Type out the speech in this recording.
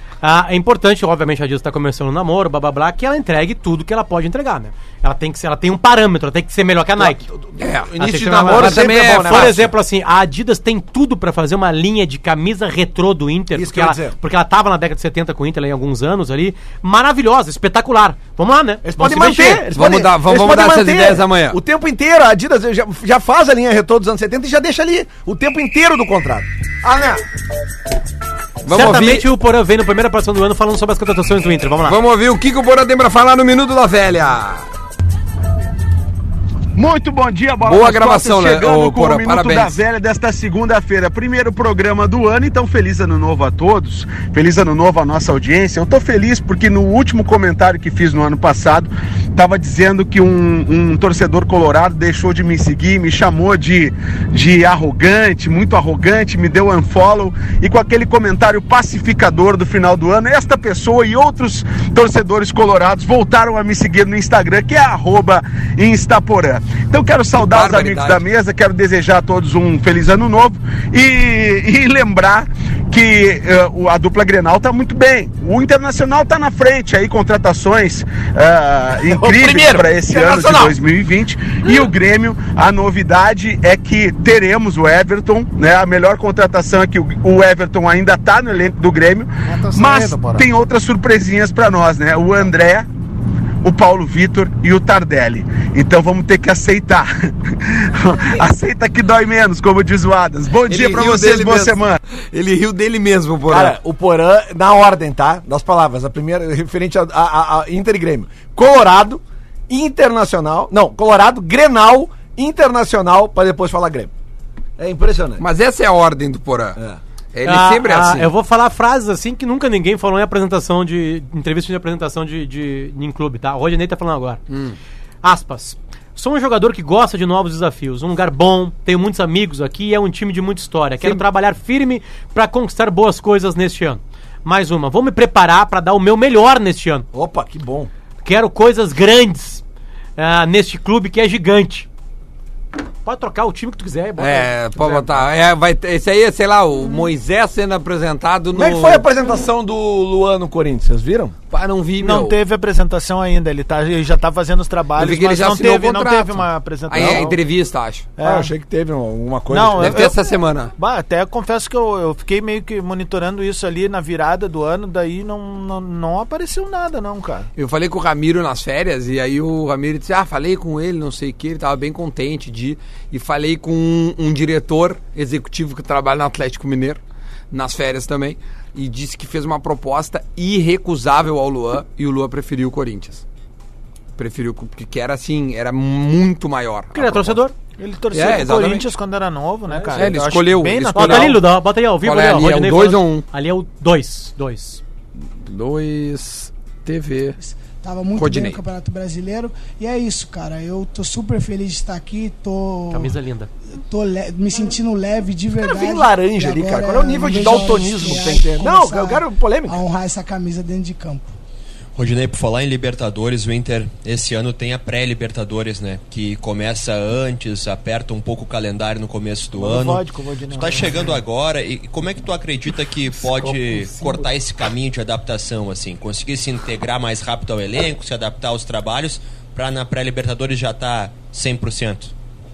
Ah, é importante, obviamente, a Adidas tá começando um namoro, blá blá blá, que ela entregue tudo que ela pode entregar, né? Ela tem que ser, ela tem um parâmetro, ela tem que ser melhor que a Nike. É, Ela tem que início de ser melhor que a namoro Nike. também é, bom, né? Por fácil. exemplo, assim, a Adidas tem tudo pra fazer uma linha de camisa retrô do Inter, Isso que porque eu ia ela, dizer. porque ela tava na década de 70 com o Inter em alguns anos ali, maravilhosa, espetacular. Vamos lá, né? Eles Vamos podem se mexer. manter. Eles Vamos podem, dar- vamos- eles vamos podem dar essas ideias amanhã. O tempo inteiro, a Adidas já, já faz a linha retrô dos anos 70 e já deixa ali o tempo inteiro do contrato. Ah, né? Vamos Certamente ouvir, o Porã vem na primeira participação do ano falando sobre as contratações do Inter. Vamos lá. vamos ouvir o que, que o Borá tem pra falar no Minuto da Velha. Muito bom dia, Bola Boa nas gravação, Costas, né? chegando Ô, com Porã, o Minuto parabéns. da Velha desta segunda-feira. Primeiro programa do ano, então feliz ano novo a todos. Feliz ano novo à nossa audiência. Eu tô feliz porque no último comentário que fiz no ano passado, tava dizendo que um, um torcedor colorado deixou de me seguir, me chamou de, de arrogante, muito arrogante, me deu unfollow e com aquele comentário pacificador do final do ano, esta pessoa e outros torcedores colorados voltaram a me seguir no Instagram, que é arroba Instaporã. Então quero saudar os amigos barbaridade. da mesa, quero desejar a todos um feliz ano novo e, e lembrar que eh, o- a dupla Grenal está muito bem. O Internacional está na frente aí, contratações ah, incríveis primeiro, para esse ano de Internacional. 2020. E o Grêmio, a novidade é que teremos o Everton, né? A melhor contratação é que o, o Everton ainda está no elenco do Grêmio, mas tem outras surpresinhas para nós, né? O André o Paulo Vitor e o Tardelli. Então vamos ter que aceitar. Aceita que dói menos, como diz o Adas. Bom dia Ele pra riu vocês, dele boa mesmo. semana. Ele riu dele mesmo, Borá. Cara, o Porã, na ordem, tá? Das palavras. A primeira, referente a, a- a- a Inter e Grêmio. Colorado, Internacional. Não, Colorado, Grenal, Internacional, pra depois falar Grêmio. É impressionante. Mas essa é a ordem do Porã. Ele Ah, sempre é ah, assim. Eu vou falar frases assim que nunca ninguém falou em apresentação de. entrevista de apresentação de, de, em clube, tá? O Rodinei tá falando agora. Hum. Aspas. Sou um jogador que gosta de novos desafios, um lugar bom, tenho muitos amigos aqui e é um time de muita história. Quero trabalhar firme para conquistar boas coisas neste ano. mais uma. Vou me preparar para dar o meu melhor neste ano. Opa, que bom. Quero coisas grandes ah, neste clube que é gigante. Pode trocar o time que tu quiser. bota aí. É, pode botar. É, vai, ter- esse aí é, sei lá, o Moisés sendo apresentado no. Como é que foi a apresentação do Luan no Corinthians? Vocês viram? Ah, não vi, Não meu. teve apresentação ainda, ele, tá, ele já tá fazendo os Eu trabalhos, vi que ele já não assinou teve, o não contrato. teve uma apresentação. Aí é entrevista, acho. É. Ah, eu achei que teve alguma coisa. Não, tipo, eu- Deve ter essa semana. Bah, até confesso que eu, eu fiquei meio que monitorando isso ali na virada do ano, daí não, não, não apareceu nada não, cara. Eu falei com o Ramiro nas férias, e aí o Ramiro disse: Ah, falei com ele, não sei o que, ele tava bem contente de. ir." E falei com um, um diretor executivo que trabalha no Atlético Mineiro, nas férias também, e disse que fez uma proposta irrecusável ao Luan, e o Luan preferiu o Corinthians. Preferiu, porque era assim, era muito maior. Porque ele é a proposta. torcedor. Ele torceu É, pro exatamente. Corinthians quando era novo, né, cara? é, ele Eu acho escolheu, Bem ele na Bota escolheu. ali, Ludão, bota aí ao vivo. Qual é ó, ali? É o Rodinei dois falando. ou um? Ali é o 2. 2. Dois TV. Tava muito Rodinei. bem no Campeonato Brasileiro. E é isso, cara. Eu tô super feliz de estar aqui. Tô, Camisa linda. tô le- me sentindo leve de verdade. vem laranja E ali, cara. agora Qual é o nível de vejo daltonismo que tem que ter? começar Não, eu quero polêmica. A honrar essa camisa dentro de campo. Rodinei, por falar em Libertadores, o Inter esse ano tem a pré-Libertadores, né? Que começa antes, aperta um pouco o calendário no começo do ano. vodka, Rodinei. tu tá chegando agora e e como é que tu acredita que pode cortar esse caminho de adaptação, assim? Conseguir se integrar mais rápido ao elenco, se adaptar aos trabalhos, pra na pré-Libertadores já tá 100%?